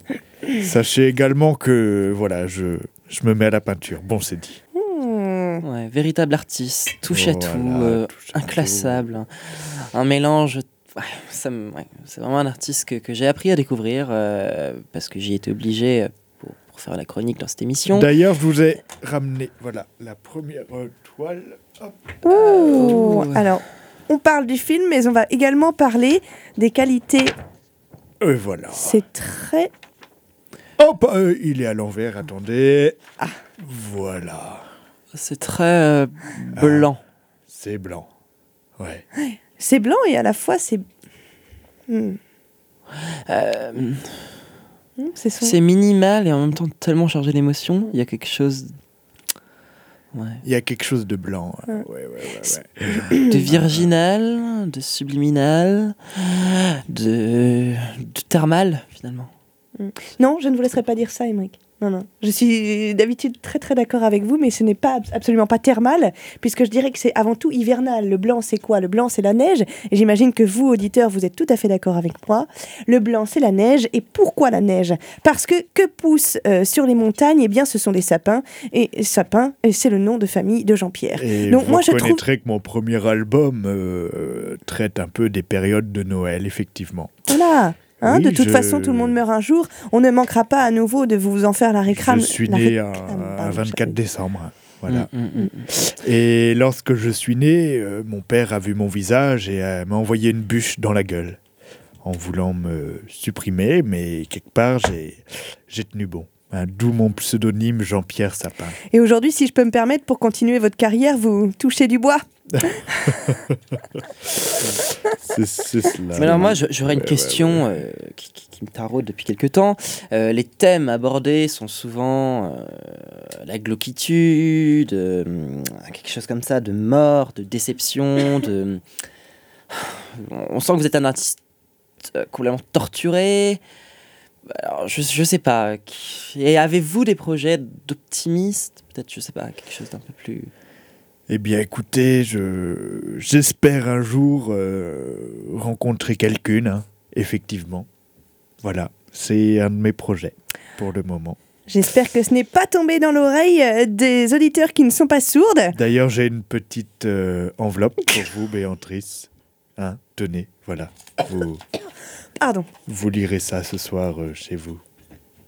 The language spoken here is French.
Sachez également que voilà, je, je me mets à la peinture. Bon, c'est dit. Hmm. Ouais, véritable artiste, touche à Voilà, tout, euh, touche à inclassable, un, un mélange. ouais, c'est vraiment un artiste que, que j'ai appris à découvrir euh, parce que j'y étais obligé pour, pour faire la chronique dans cette émission. D'ailleurs, je vous ai ramené voilà la première euh, toile. Hop. Oh, Oh. Alors, on parle du film, mais on va également parler des qualités. Et voilà. C'est très. Hop, euh, il est à l'envers, attendez. Ah. Voilà. C'est très euh, blanc. C'est blanc. Ouais. C'est blanc et à la fois c'est. Hmm. Euh, Hmm, c'est minimal et en même temps tellement chargé d'émotions. Il y a quelque chose ouais. Il y a quelque chose de blanc. Ouais. Ouais, ouais, ouais, ouais. de virginal, de subliminal, de, de thermal finalement. Non, je ne vous laisserai pas dire ça, Émeric. Non, non. Je suis d'habitude très très d'accord avec vous, mais ce n'est pas absolument pas thermal, puisque je dirais que c'est avant tout hivernal. Le blanc, c'est quoi? Le blanc, c'est la neige. Et j'imagine que vous, auditeurs, vous êtes tout à fait d'accord avec moi. Le blanc, c'est la neige. Et pourquoi la neige? Parce que que pousse euh, sur les montagnes? Eh bien, ce sont des sapins. Et sapins, et c'est le nom de famille de Jean-Pierre. Donc vous moi, je trouve que mon premier album euh, traite un peu des périodes de Noël, effectivement. Voilà. Hein, Oui, de toute je- façon, tout le monde meurt un jour. On ne manquera pas à nouveau de vous en faire la réclame. je suis né un, réclame, un pardon, 24 j'avais- décembre. Voilà. Mm, mm, mm. Et lorsque je suis né, euh, mon père a vu mon visage et euh, m'a envoyé une bûche dans la gueule en voulant me supprimer, mais quelque part j'ai j'ai tenu bon. Hein, D'où mon pseudonyme Jean-Pierre Sapin. Et aujourd'hui, si je peux me permettre, pour continuer votre carrière, vous touchez du bois? C'est cela. Mais alors moi, j'aurais une Ouais, ouais, question euh, qui, qui- qui me taraude depuis quelque temps. Euh, les thèmes abordés sont souvent euh, la glauquitude, quelque chose comme ça, de mort, de déception, de... On sent que vous êtes un artiste complètement torturé. Alors, je, je sais pas. Et avez-vous des projets d'optimiste Peut-être, je sais pas, quelque chose d'un peu plus... Eh bien, écoutez, je j'espère un jour euh, rencontrer quelqu'une, hein, effectivement. Voilà, c'est un de mes projets pour le moment. J'espère que ce n'est pas tombé dans l'oreille euh, des auditeurs qui ne sont pas sourdes. D'ailleurs, j'ai une petite euh, enveloppe pour vous, Béatrice. Hein, tenez, voilà. Vous, Pardon. vous lirez ça ce soir euh, chez vous.